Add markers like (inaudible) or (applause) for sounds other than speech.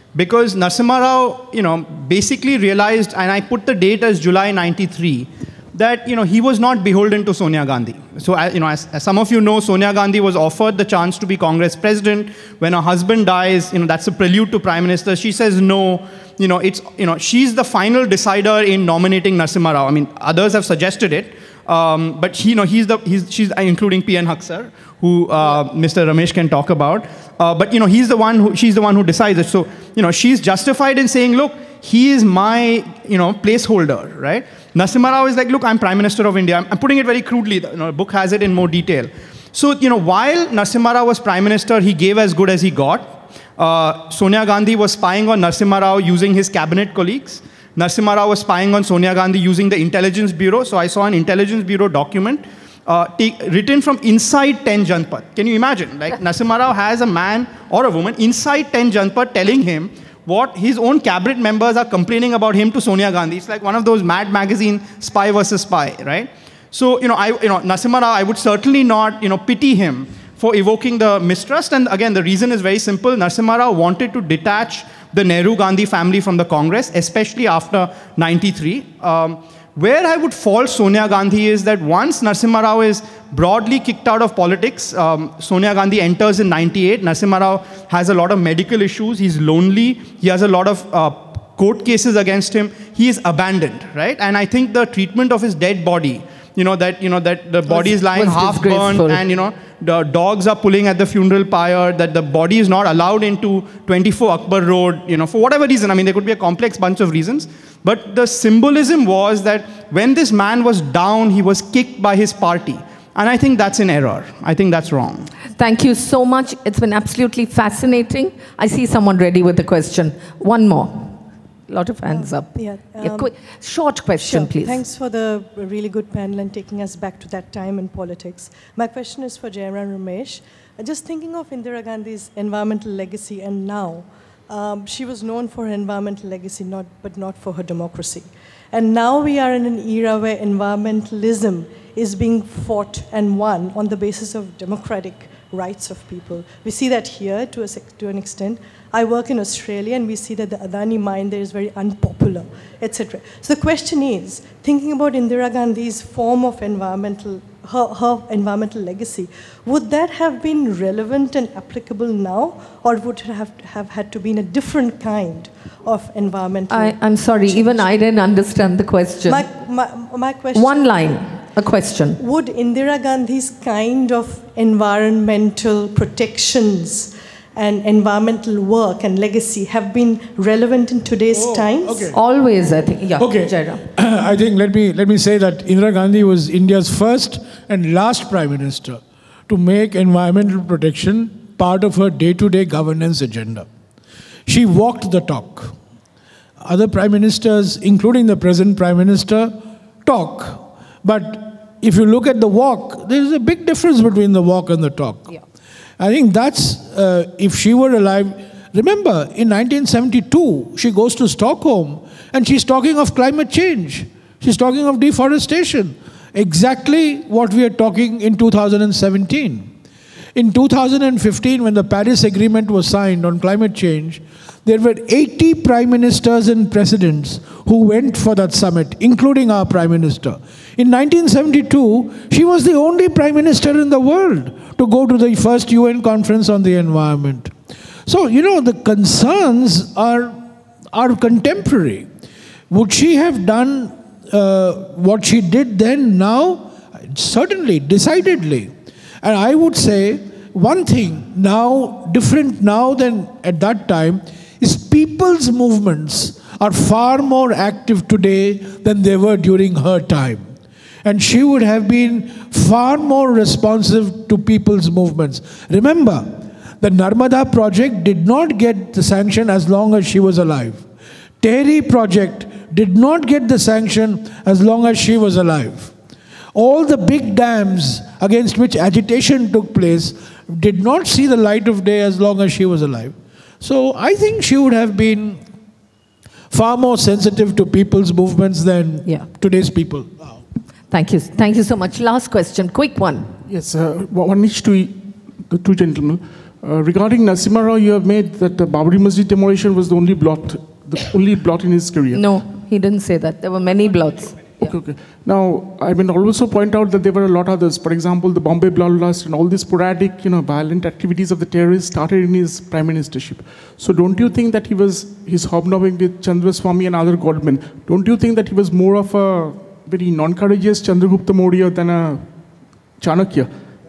because Narasimha Rao, you know, basically realized, and I put the date as July '93, that you know he was not beholden to Sonia Gandhi. So you know, as, as some of you know, Sonia Gandhi was offered the chance to be Congress president. When her husband dies, you know, that's a prelude to prime minister. She says no. You know, it's you know, she's the final decider in nominating Narasimha Rao. I mean, others have suggested it. Um, but he, you know, he's the, he's, she's uh, including P.N. Haksar, who uh, Mr. Ramesh can talk about. Uh, but you know, he's the one who, she's the one who decides it. So you know, she's justified in saying, look, he is my you know placeholder, right? Narasimha Rao is like, look, I'm Prime Minister of India. I'm, I'm putting it very crudely. The you know, book has it in more detail. So you know, while Narasimha Rao was Prime Minister, he gave as good as he got. Uh, Sonia Gandhi was spying on Narasimha Rao using his cabinet colleagues. Narasimha Rao was spying on Sonia Gandhi using the Intelligence Bureau. So I saw an Intelligence Bureau document uh, take, written from inside 10 Janpath. Can you imagine? Like (laughs) Narasimha Rao has a man or a woman inside 10 Janpath telling him what his own cabinet members are complaining about him to Sonia Gandhi. It's like one of those Mad Magazine spy versus spy, right? So, you know, I, you know, Narasimha Rao, I would certainly not, you know, pity him for evoking the mistrust. And again, the reason is very simple. Narasimha Rao wanted to detach the Nehru Gandhi family from the Congress, especially after 93. Um, where I would fault Sonia Gandhi is that once Narasimha Rao is broadly kicked out of politics, um, Sonia Gandhi enters in 98. Narasimha Rao has a lot of medical issues. He's lonely. He has a lot of uh, court cases against him. He is abandoned, right? And I think the treatment of his dead body, you know, that, you know, that the body is lying half burned and, you know, the dogs are pulling at the funeral pyre, that the body is not allowed into 24 Akbar Road, you know, for whatever reason. I mean, there could be a complex bunch of reasons. But the symbolism was that when this man was down, he was kicked by his party. And I think that's an error. I think that's wrong. Thank you so much. It's been absolutely fascinating. I see someone ready with a question. One more. A lot of hands up. Yeah, um, quick, short question, Sure. please. Thanks for the really good panel and taking us back to that time in politics. My question is for Jairam Ramesh. Uh, Just thinking of Indira Gandhi's environmental legacy and now, um, she was known for her environmental legacy, not, but not for her democracy. And now we are in an era where environmentalism is being fought and won on the basis of democratic rights of people. We see that here to, a, to an extent. I work in Australia and we see that the Adani mine there is very unpopular, etc. So the question is, thinking about Indira Gandhi's form of environmental, her, her environmental legacy, would that have been relevant and applicable now, or would it have, have had to be in a different kind of environmental? I, I'm sorry, even I didn't understand the question. my, my, my question. One line, a question. Would Indira Gandhi's kind of environmental protections and environmental work and legacy have been relevant in today's oh, times? okay. Always, I think. Yeah, Okay. Jairam. (clears throat) I think let me let me say that Indira Gandhi was India's first and last prime minister to make environmental protection part of her day-to-day governance agenda. She walked the talk. Other prime ministers, including the present prime minister, talk. But if you look at the walk, there is a big difference between the walk and the talk. Yeah. I think that's, uh, if she were alive, remember in 1972, she goes to Stockholm and she's talking of climate change. She's talking of deforestation. Exactly what we are talking in 2017. In 2015, when the Paris Agreement was signed on climate change, there were 80 prime ministers and presidents who went for that summit, including our prime minister. In 1972, she was the only prime minister in the world to go to the first UN conference on the environment. So, you know, the concerns are, are contemporary. Would she have done uh, what she did then now? certainly, decidedly. And I would say one thing now, different now than at that time, is people's movements are far more active today than they were during her time. And she would have been far more responsive to people's movements. Remember, the Narmada project did not get the sanction as long as she was alive. Tehri project did not get the sanction as long as she was alive. All the big dams against which agitation took place did not see the light of day as long as she was alive. So I think she would have been far more sensitive to people's movements than Yeah. today's people. Thank you. Thank you so much. Last question, quick one. Yes, uh, one each to the two gentlemen. Uh, regarding Nasimha Rao, you have made that the Babri Masjid demolition was the only blot, the only blot in his career. No, he didn't say that. There were many blots. Okay, okay. Now, I mean, also point out that there were a lot of others. For example, the Bombay bloodlust and all these sporadic, you know, violent activities of the terrorists started in his prime ministership. So, don't you think that he was his hobnobbing with Chandraswamy and other godmen? Don't you think that he was more of a very non-courageous Chandragupta Maurya than a Chanakya?